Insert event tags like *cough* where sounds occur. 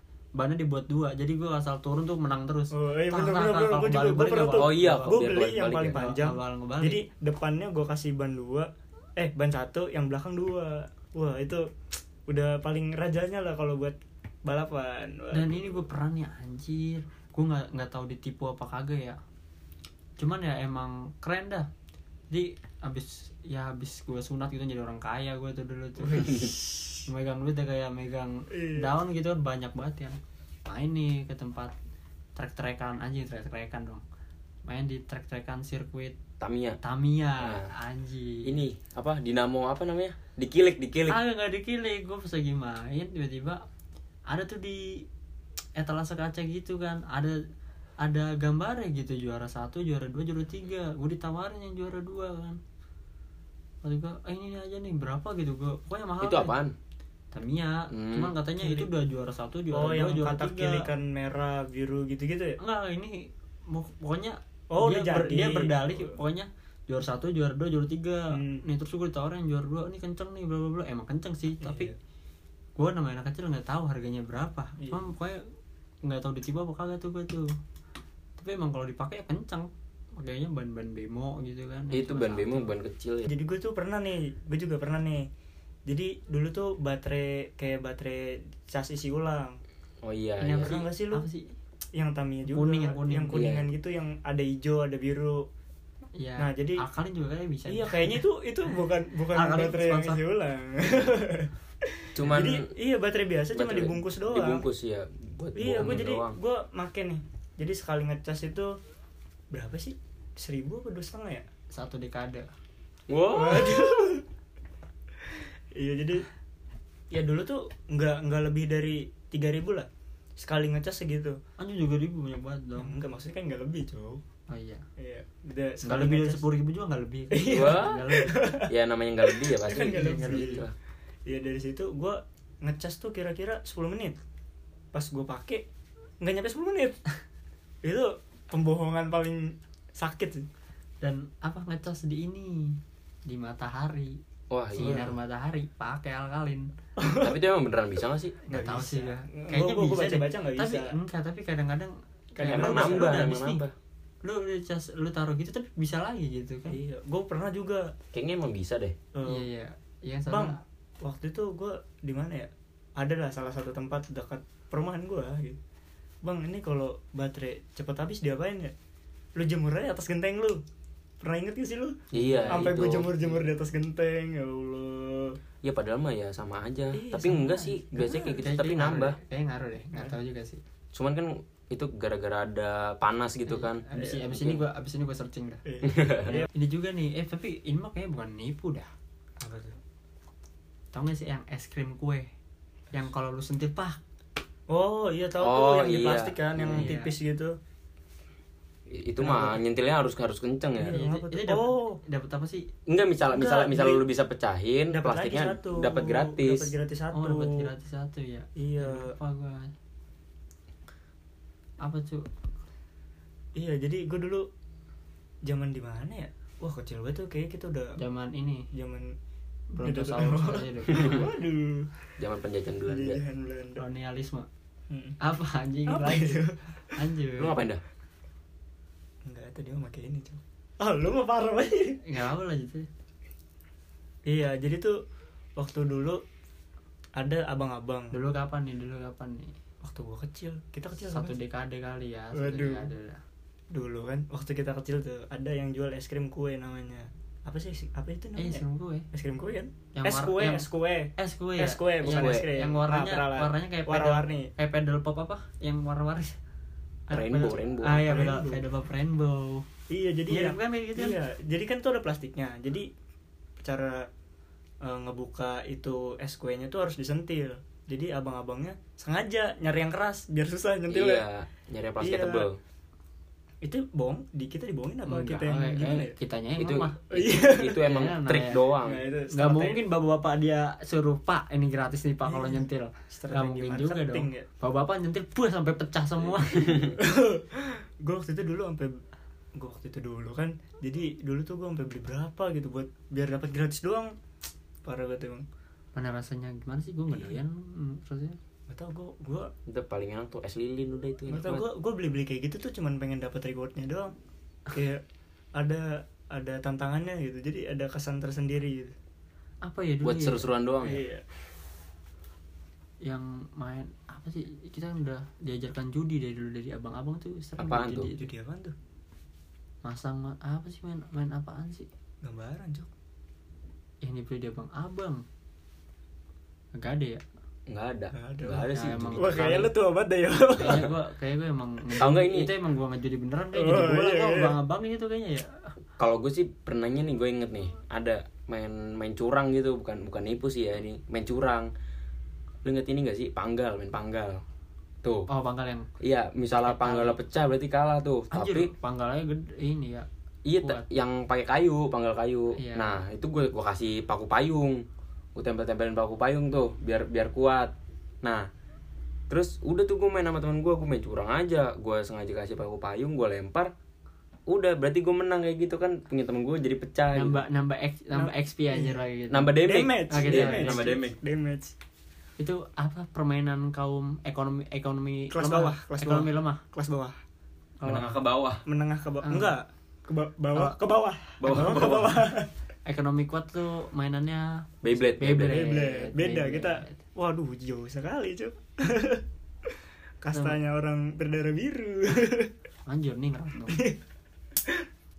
bannya dibuat dua jadi gue asal turun tuh menang terus Oh, iya Tang, bener bener bener tang, tang, kalau gue juga gue kebalik, pernah nggak tuh. Oh iya, kok gue biar beli yang balik-balik paling ya. panjang. Ngebalik, ngebalik. Jadi depannya gue kasih ban dua, eh ban satu, yang belakang dua. Wah itu udah paling rajanya lah kalau buat balapan. Wah. dan ini gue pernah nih anjir gue nggak nggak tahu ditipu apa kagak ya cuman ya emang keren dah jadi abis ya abis gue sunat gitu jadi orang kaya gue tuh dulu tuh *laughs* megang duit ya kayak megang Iya. daun gitu kan banyak banget yang main nih ke tempat trek trekan anjing trek trekan dong main di trek trekan sirkuit Tamiya Tamiya Nah. anjing ini apa dinamo apa namanya dikilik dikilik Ah, agak nggak dikilik gue pas lagi main tiba-tiba ada tuh di etalase kaca gitu kan ada ada gambarnya gitu juara satu juara dua juara tiga gue ditawarin yang juara dua kan lalu gue eh, ini aja nih berapa gitu gue pokoknya mahal itu deh. apaan Tamiya Hmm. cuman katanya itu udah juara satu juara Oh dua yang juara kata tiga kilikan merah biru gitu-gitu ya? enggak ini mo- pokoknya Oh, dia, udah ber- jadi. dia berdalih pokoknya juara satu juara dua juara tiga Hmm. nih terus gue ditawarin juara dua ini kenceng nih bla bla bla emang kenceng sih tapi Iya. gue namanya anak kecil nggak tahu harganya berapa Iya. cuma pokoknya nggak tahu ditiba apa kagak tuh gue tuh tapi emang kalau dipakai ya kenceng pakainya ban-ban bemo gitu kan itu ban bemo ban kecil ya Jadi gue tuh pernah nih, gue juga pernah nih. Jadi dulu tuh baterai kayak baterai cas isi ulang, oh iya ini iya. apa Pernah sih nggak sih lu? Apa sih? yang Tamiya juga, Kuning, yang kuning. kuningan Iya. gitu, yang ada hijau ada biru. ya Nah, jadi- alkalin juga kayaknya bisa Iya kayaknya itu itu bukan bukan Ah, kali baterai yang sponsor. isi ulang. cuman jadi iya baterai biasa cuma baterai- dibungkus doang. dibungkus ya buat Iya gue bohongin jadi doang. gue make nih. Jadi sekali ngecas itu berapa sih? Seribu apa dua setengah ya? satu dekade Wah. Waduh. iya jadi ya dulu tuh nggak nggak lebih dari 3000 lah sekali ngecas segitu anjir juga ribu banyak banget dong enggak maksudnya kan nggak lebih cow oh iya iya udah nggak lebih dari ngecas. sepuluh ribu juga nggak lebih Iya. Wah. Nggak lebih. ya namanya nggak lebih ya pasti Kan *laughs* nggak Iya, lebih. gitu lah. iya dari situ gue ngecas tuh kira-kira 10 menit pas gue pakai nggak nyampe 10 menit itu pembohongan paling sakit sih dan apa ngecas di ini di matahari wah iya sinar matahari pakai alkalin tapi itu emang beneran bisa nggak sih nggak Nggak tahu bisa. sih ya Nggak, kayaknya gua- gua bisa deh. baca-baca nggak tapi bisa. enggak tapi kadang-kadang Kadang-kadang kayak emang lu udah- nambah lu udah emang habis nih. nambah lu udah cas lu taruh gitu tapi bisa lagi gitu kan iya gue pernah juga kayaknya emang bisa deh eh, iya iya yang bang sama waktu itu gue di mana ya ada lah salah satu tempat dekat perumahan gue gitu bang ini kalau baterai cepet habis diapain ya lu jemur aja atas genteng lu pernah inget gak sih lu iya sampai itu. gue jemur-jemur di atas genteng ya allah ya padahal mah ya sama aja Iya, tapi sama enggak aja. sih biasanya kayak gitu Kayaknya tapi ngaruh nambah deh. kayaknya ngaruh deh Iya. nggak tahu juga sih cuman kan itu gara-gara ada panas gitu kan abis, Iya, abis mungkin. ini gua abis ini gua searching dah Eh, ini juga nih eh tapi ini mah kayaknya bukan nipu dah apa tuh? tau gak sih yang es krim kue yang kalau lu sentil pak oh iya tahu Oh, tuh yang di iya. plastik kan yang Iya. tipis gitu itu mah nyentilnya harus harus kenceng ya Iya. itu, apa tuh? itu dapat Oh. dapat apa sih enggak misalnya Enggak, misalnya misalnya beli- lu bisa pecahin Dapat lagi plastiknya satu. dapat gratis dapat gratis satu Oh dapat gratis satu ya. iya Apa gua? Apa cuy? iya jadi gue dulu zaman di mana ya wah kecil banget tuh kayak kita udah zaman ini zaman Brontosaurus aja deh. *laughs* waduh zaman penjajahan Belanda penjajahan Belanda kolonialisme Mm. Hmm. apa anjing apa lagi? itu anjir lu ngapain dah enggak itu dia pakai ini coba ah lu mah parah banget nggak apa lah gitu iya jadi tuh waktu dulu ada abang-abang dulu kapan nih dulu kapan nih waktu gua kecil kita kecil satu kan? dekade kali ya satu Waduh. dekade lah. dulu kan waktu kita kecil tuh ada yang jual es krim kue namanya apa sih apa itu eh namanya sebelum gue es krim kue kan Yang es war- kue yang- es kue es kue ya? es kue Iya, bukan kue. es krim yang warnanya Ah, peralat. warnanya kayak warna-warni pedal- kayak pedal pop apa yang warna-warni Ada Rainbow, pedal- rainbow. ah iya pedal Rainbow. pedal pop rainbow iya jadi Mirip ya- kan, mirip gitu kan? iya jadi kan tuh ada plastiknya jadi cara eh, ngebuka itu es kuenya tuh harus disentil jadi abang-abangnya sengaja nyari yang keras biar susah nyentilnya iya nyari yang plastik ya? Iya. tebel itu bohong di kita dibohongin apa Nah, Enggak, eh, kita yang kayak- gimana kayak ya? kitanya yang itu lemah itu, itu emang Iya, nah, trik ya. doang Nah, itu nggak strategi- mungkin bapak-bapak dia suruh pak ini gratis nih pak kalau Iya. nyentil nggak Strategi mungkin juga marketing dong ya. bapak-bapak nyentil buah sampai pecah semua Iya. gue waktu itu dulu sampai gue waktu itu dulu kan jadi dulu tuh gue sampai beli berapa gitu buat biar dapat gratis doang parah banget emang *laughs* mana rasanya gimana sih gue nggak doyan hmm, rasanya gak tau gue gue itu paling enak tuh es lilin udah itu gak enak tau banget. gue gue beli beli kayak gitu tuh cuman pengen dapat rewardnya doang kayak ada ada tantangannya gitu jadi ada kesan tersendiri gitu apa ya dulu buat ya? seru-seruan doang ya iya yang main apa sih kita kan udah diajarkan judi dari dulu dari abang-abang tuh sering Apaan judi itu. tuh? jadi Iya. apaan tuh masang ma- apa sih main main apaan sih gambaran cok yang dibeli di abang-abang Gak ada ya nggak ada Nggak ada. nggak ada Ya, sih itu. emang. wah kayaknya lu tua banget deh ya kayaknya gua kayak gua emang Tau nggak ini? itu emang gua ngejudi beneran kayak Oh, jadi bola iya, gua iya. abang-abang itu kayaknya ya kalau gue sih pernahnya nih gue inget nih ada main main curang gitu bukan bukan nipu sih ya ini main curang lu inget ini gak sih panggal main panggal tuh oh pangkal yang iya misalnya panggalnya pecah berarti kalah tuh anjir tapi pangkalnya gede ini ya iya te- kuat. yang pakai kayu panggal kayu Iya. nah itu gue gue kasih paku payung gue tempel-tempelin paku payung tuh biar biar kuat nah terus udah tuh gue main sama temen gue gue main curang aja gue sengaja kasih paku payung gue lempar udah berarti gue menang kayak gitu kan punya temen gue jadi pecah gitu. nambah nambah X, nambah XP anjir lagi gitu nambah damage, damage Oke, damage. damage. nambah damage damage itu apa permainan kaum ekonomi ekonomi Kelas lemah. bawah, kelas ekonomi lemah kelas bawah kalau menengah ke bawah menengah ke bawah Ah. enggak ke ba- bawah ke bawah Bawah, Menengah ke bawah. bawah ekonomi kuat tuh mainannya Beyblade Beyblade. Beyblade. beda Beyblade. kita waduh jauh sekali cuy *laughs* kastanya orang berdarah *laughs* biru anjir nih ngeras *laughs* dong.